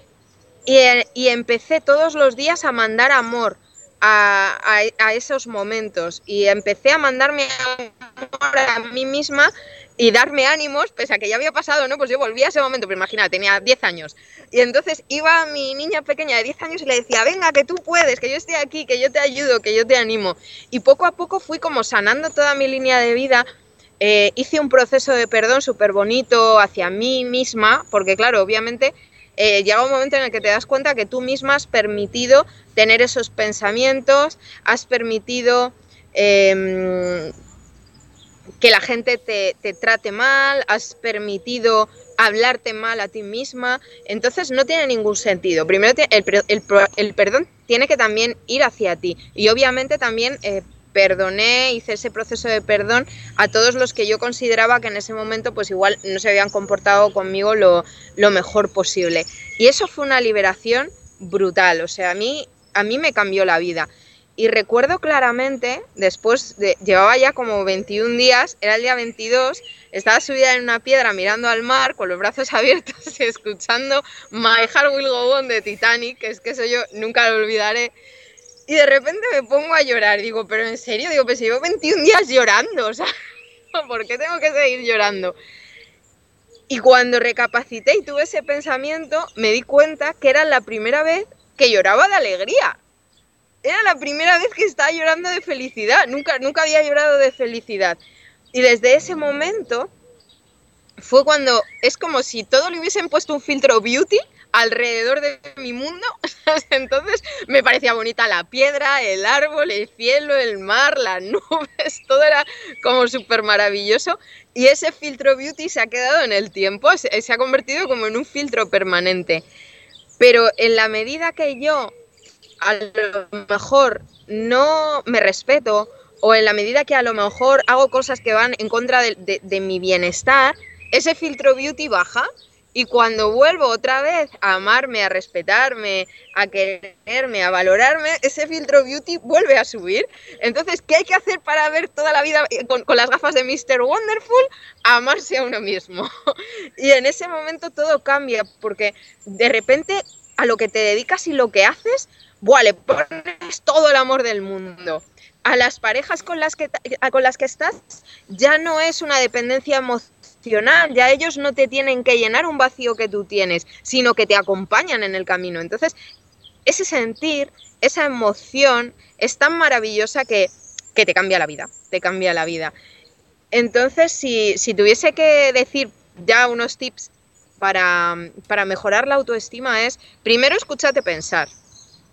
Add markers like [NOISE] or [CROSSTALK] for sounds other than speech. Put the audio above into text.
Y, y empecé todos los días a mandar amor a, a, a, esos momentos y empecé a mandarme amor a mí misma y darme ánimos, pese a que ya había pasado, ¿no? Pues yo volví a ese momento, pero imagina, tenía 10 años. Y entonces iba mi niña pequeña de 10 años y le decía, venga, que tú puedes, que yo estoy aquí, que yo te ayudo, que yo te animo. Y poco a poco fui como sanando toda mi línea de vida. Eh, hice un proceso de perdón súper bonito hacia mí misma, porque claro, obviamente eh, llega un momento en el que te das cuenta que tú misma has permitido tener esos pensamientos, has permitido... Em, que la gente te, trate mal, has permitido hablarte mal a ti misma, entonces no tiene ningún sentido. Primero, el, perdón tiene que también ir hacia ti y obviamente también eh, perdoné, hice ese proceso de perdón a todos los que yo consideraba que en ese momento pues igual no se habían comportado conmigo lo, lo mejor posible. Y eso fue una liberación brutal, o sea, a mí, a mí me cambió la vida. Y recuerdo claramente, después de, llevaba ya como 21 días, era el día 22, estaba subida en una piedra mirando al mar con los brazos [LAUGHS] abiertos y escuchando My Heart Will Go On de Titanic, que es que eso yo nunca lo olvidaré. Y de repente me pongo a llorar, digo, pero en serio, digo, pues llevo 21 días llorando, o sea, [LAUGHS] ¿por qué tengo que seguir llorando? Y cuando recapacité y tuve ese pensamiento, me di cuenta que era la primera vez que lloraba de alegría era la primera vez que estaba llorando de felicidad. Nunca, nunca había llorado de felicidad. Y desde ese momento fue cuando es como si todo le hubiesen puesto un filtro beauty alrededor de mi mundo. [LAUGHS] Entonces me parecía bonita la piedra, el árbol, el cielo, el mar, las nubes, [LAUGHS] todo era como súper maravilloso. Y ese filtro beauty se ha quedado en el tiempo, se ha convertido como en un filtro permanente. Pero en la medida que yo a lo mejor no me respeto o en la medida que a lo mejor hago cosas que van en contra de, mi bienestar, ese filtro beauty baja y cuando vuelvo otra vez a amarme, a respetarme, a quererme, a valorarme, ese filtro beauty vuelve a subir. Entonces, ¿qué hay que hacer para ver toda la vida con, con las gafas de Mr. Wonderful? Amarse a uno mismo. [LAUGHS] y en ese momento todo cambia porque de repente a lo que te dedicas y lo que haces buah, pones todo el amor del mundo. A las parejas con las que, con las que estás ya no es una dependencia emocional, ya ellos no te tienen que llenar un vacío que tú tienes, sino que te acompañan en el camino. Entonces, ese sentir, esa emoción es tan maravillosa que, que te cambia la vida, te cambia la vida. Entonces, si, si tuviese que decir ya unos tips para, para mejorar la autoestima es, primero, escúchate pensar.